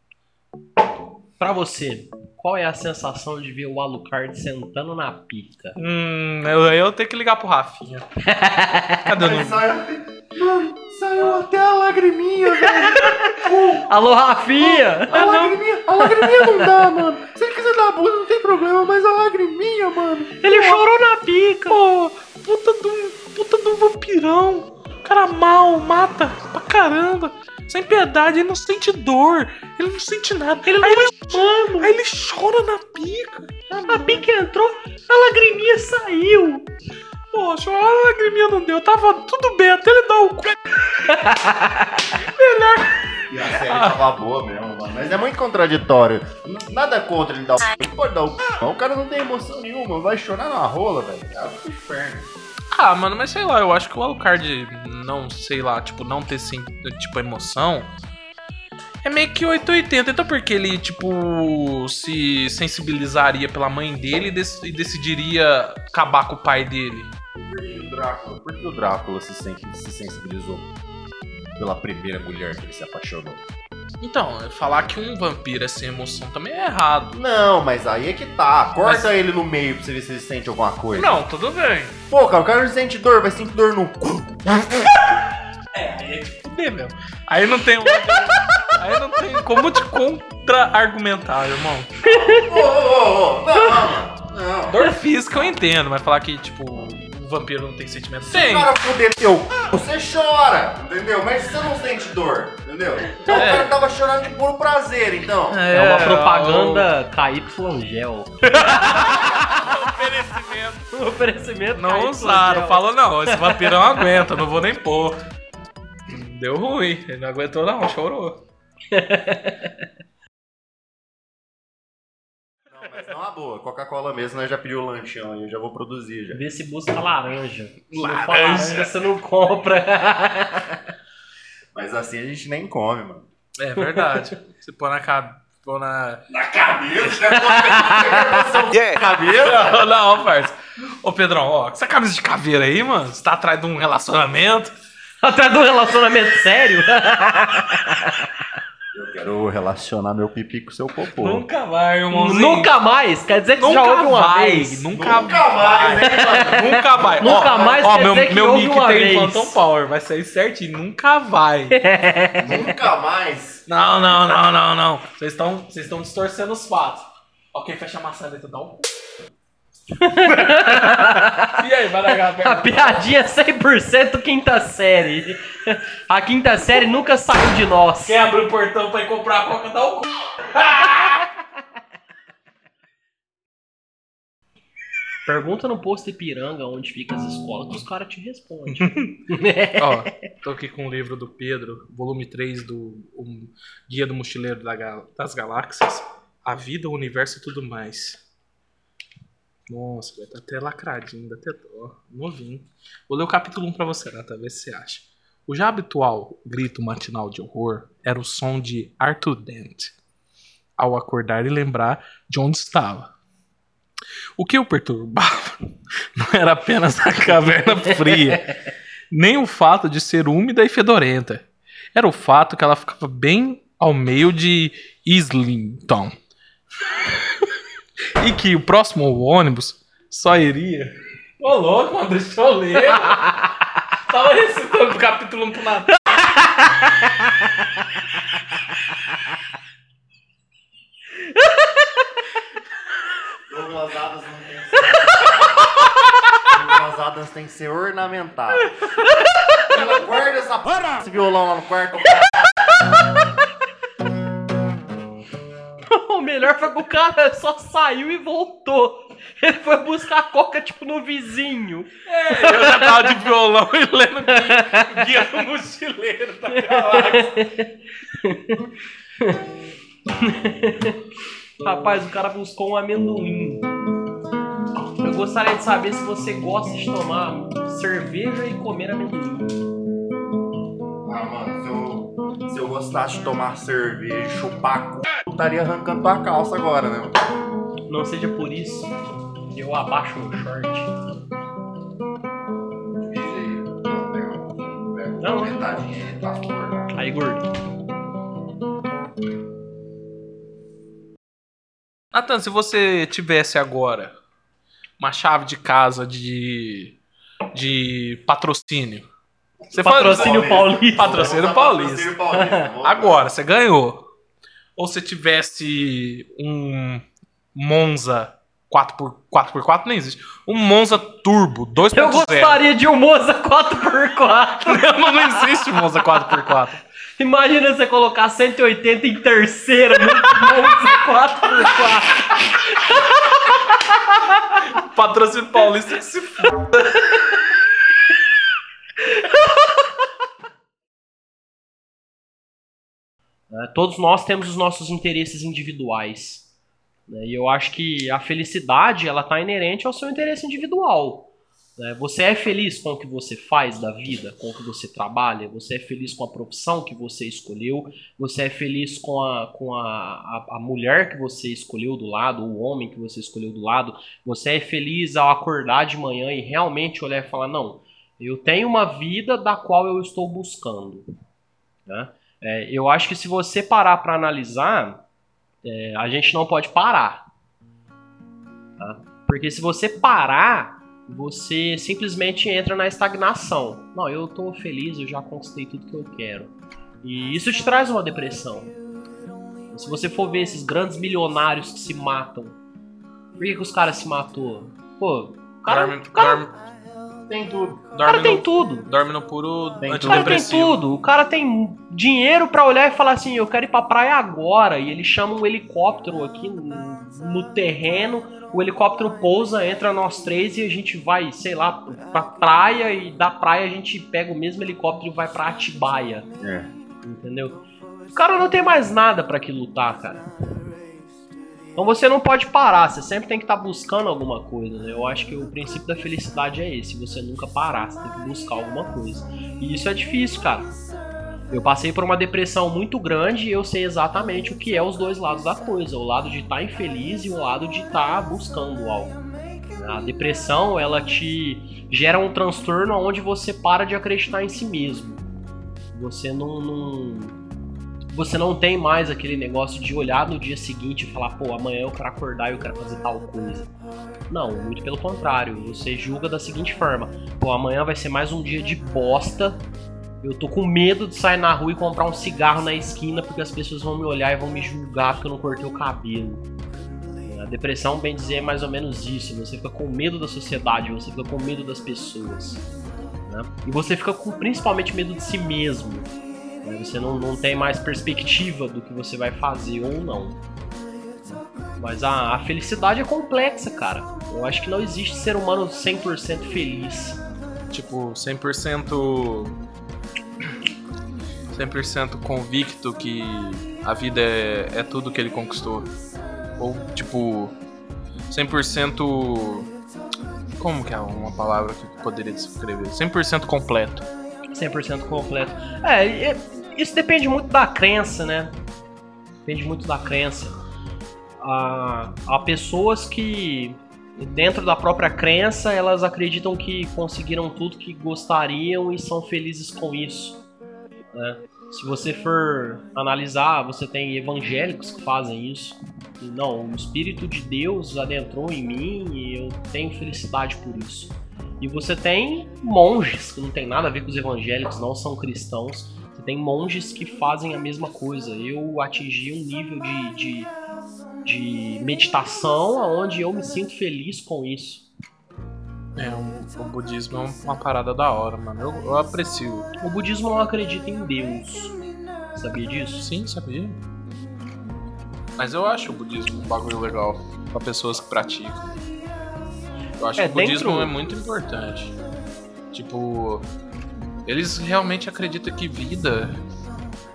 Pra você, Qual é a sensação de ver o Alucard sentando na pica? Hum, eu, eu tenho que ligar pro Rafinha. Cadê o número? Saiu até a lagriminha, velho. Uh, Alô, Rafinha! A lagriminha, a lagriminha não dá, mano. Se ele quiser dar a bunda, não tem problema, mas a lagriminha, mano. Ele chorou na pica! Pô, puta de um, puta de um vampirão. Cara mal, mata pra caramba. Sem piedade, ele não sente dor. Ele não sente nada. Ele não aí é humano. Aí ele chora na pica. A pica entrou, a lagriminha saiu! Pô, chorar a lagriminha não deu. Tava tudo bem, até ele dar o cu. E a série tava boa mesmo, mano. Mas é muito contraditório. N- Nada contra ele dar o c... Ele pode dar o c... mas O cara não tem emoção nenhuma. Vai chorar na rola, velho. É um inferno. Ah, mano, mas sei lá, eu acho que o Alucard não, sei lá, tipo, não ter sen- tipo, emoção é meio que 880. Então por que ele, tipo, se sensibilizaria pela mãe dele e, dec- e decidiria acabar com o pai dele? E o Drácula? Por que o Drácula se, sen- se sensibilizou pela primeira mulher que ele se apaixonou? Então, falar que um vampiro é sem emoção também é errado. Não, mas aí é que tá. Corta Mas- ele no meio pra você ver se ele sente alguma coisa. Não, tudo bem. Pô, cara, o cara não sente dor, vai sentir dor no cu. Fudeu, meu. Aí não tem. um- Aí não tem como te contra-argumentar, irmão. Ô, ô, ô, ô. Não, não. não. Dor física eu entendo, mas falar que, tipo, o vampiro não tem sentimento. Tem! O cara fuder teu c... você chora, entendeu? Mas você não sente dor, entendeu? Então É. o cara tava chorando de puro prazer, então. É, uma propaganda KY Gel. oferecimento. Um oferecimento KY Não usaram. Gel. Falou, não, esse vampirão aguenta, não vou nem pôr. Deu ruim, ele não aguentou não, chorou. Não, mas não é boa. Coca-Cola mesmo, né? Já pediu o lanchão aí, eu já vou produzir já. Vê se busca laranja. Se não for Laranja. laranja, você não compra. Mas assim a gente nem come, mano. É verdade. Você põe na cabeça. Pôr na. Na cabeça, né? Cabeça? Não, não, parça. Ô, Pedrão, ó, essa camisa de caveira aí, mano, você tá atrás de um relacionamento. Atrás de um relacionamento sério? Eu quero relacionar meu pipi com seu popô. Nunca vai, irmãozinho. Nunca mais? Quer dizer que você já ouve uma vai. vez? Nunca, mais, hein, mano? Nunca vai. Nunca Ó, mais Ó, quer meu, dizer que meu houve nick uma tem vez. Phantom Power, vai sair certinho. Nunca vai. Nunca mais. Não, não, não, não, não. Vocês estão vocês estão distorcendo os fatos. Ó, quem fecha a maçaneta dá um. e aí, vai largar a A perna? piadinha é 100% quinta série. A quinta série nunca saiu de nós. Quem abre o portão pra ir comprar a coca dá um. Pergunta no posto Ipiranga onde fica as escolas que os caras te respondem. Ó, tô aqui com o livro do Pedro, volume 3 do o Guia do Mochileiro da Gal- das Galáxias. A vida, o universo e tudo mais. Nossa, vai tá até lacradinho, dá até dó. Novinho. Vou ler o capítulo 1 pra você, Nata, ver se você acha. O já habitual grito matinal de horror era o som de Arthur Dent ao acordar e lembrar de onde estava. O que o perturbava não era apenas a caverna fria, nem o fato de ser úmida e fedorenta. Era o fato que ela ficava bem ao meio de Islington. e que o próximo ônibus só iria. Ô louco, mano, deixa eu ler. Tava recitando o capítulo 1 pro Natal. Douglas Adams não tem que ser. Douglas Adams tem que ser ornamentado. Ela guarda essa porra, esse violão lá no quarto. O melhor foi que o cara só saiu e voltou. Ele foi buscar a coca, tipo, no vizinho. Eu já tava de violão e lendo Guia- Guia do Mochileiro da Galáxia. Rapaz, o cara buscou um amendoim. Eu gostaria de saber se você gosta de tomar cerveja e comer amendoim. Ah, mano, se eu, se eu gostasse de tomar cerveja e chupar c... eu estaria arrancando tua calça agora, né? mano? Não seja por isso que eu abaixo o short. Divide aí. Pega- pega Não. metadinha aí, tá porra. Aí, gordo. Nathan, se você tivesse agora uma chave de casa de, de patrocínio. Você faz- Patrocínio Paulista. Patrocínio Paulista. Patrocínio Paulista. vou- Agora, você ganhou. Ou você tivesse um Monza 4x, 4x4, nem existe. Um Monza Turbo 2.0. Eu gostaria de um Monza 4x4. Não, não existe Monza 4x4. Imagina você colocar 180 em terceira no Monza 4x4. Patrocínio paulista que se foda. Né, Todos nós temos os nossos interesses individuais. né, E eu acho que a felicidade ela tá inerente ao seu interesse individual. né. Você é feliz com o que você faz da vida, com o que você trabalha, você é feliz com a profissão que você escolheu, você é feliz com a, com a, a, a mulher que você escolheu do lado, o homem que você escolheu do lado, você é feliz ao acordar de manhã e realmente olhar e falar: não, eu tenho uma vida da qual eu estou buscando. né? É, eu acho que se você parar para analisar, é, a gente não pode parar. tá? Porque se você parar, você simplesmente entra na estagnação. Não, eu tô feliz, eu já conquistei tudo que eu quero. E isso te traz uma depressão. Se você for ver esses grandes milionários que se matam, por que, que os caras se matou? Pô, o cara, dorme, o cara- dorme, Tem tudo. dorme o cara no, tem tudo. dorme no puro Tem O cara tem antidepressivo. tudo. O cara tem dinheiro pra olhar e falar assim: eu quero ir pra praia agora. E ele chama um helicóptero aqui no, no terreno. O helicóptero pousa, entra nós três e a gente vai, sei lá, pra praia. E da praia a gente pega o mesmo helicóptero e vai pra Atibaia. É. Entendeu? O cara não tem mais nada pra que lutar, cara. Então você não pode parar, você sempre tem que estar buscando alguma coisa, né? Eu acho que o princípio da felicidade é esse, você nunca parar, você tem que buscar alguma coisa. E isso é difícil, cara. Eu passei por uma depressão muito grande e eu sei exatamente o que é os dois lados da coisa, o lado de estar infeliz e o lado de estar buscando algo. A depressão, ela te gera um transtorno onde você para de acreditar em si mesmo. Você não- não você não tem mais aquele negócio de olhar no dia seguinte e falar, pô, amanhã eu quero acordar e eu quero fazer tal coisa. Não, muito pelo contrário. Você julga da seguinte forma: pô, amanhã vai ser mais um dia de bosta. Eu tô com medo de sair na rua e comprar um cigarro na esquina porque as pessoas vão me olhar e vão me julgar porque eu não cortei o cabelo. A depressão, bem dizer, é mais ou menos isso. Você fica com medo da sociedade, você fica com medo das pessoas. né? E você fica com principalmente medo de si mesmo. Aí Você não, não tem mais perspectiva do que você vai fazer ou não. Mas a, a felicidade é complexa, cara. Eu acho que não existe ser humano 100% feliz. Tipo, 100%. 100% convicto que a vida é, é tudo que ele conquistou. Ou, tipo, 100%. Como que é uma palavra que poderia descrever? 100% completo. 100% completo. É, e- e- isso depende muito da crença, né? Depende muito da crença. Há, há pessoas que, dentro da própria crença, elas acreditam que conseguiram tudo que gostariam e são felizes com isso. né? Se você for analisar, você tem evangélicos que fazem isso. E, não, o Espírito de Deus adentrou em mim e eu tenho felicidade por isso. E você tem monges, que não tem nada a ver com os evangélicos, não são cristãos. Você tem monges que fazem a mesma coisa. Eu atingi um nível de, de, de meditação onde eu me sinto feliz com isso. É, um- o budismo é um- uma parada da hora, mano. Eu, eu aprecio. O budismo não acredita em Deus. Sabia disso? Sim, sabia? Mas eu acho o budismo um bagulho legal pra pessoas que praticam. Eu acho É, que o budismo dentro- é muito importante. Tipo, eles realmente acreditam que vida,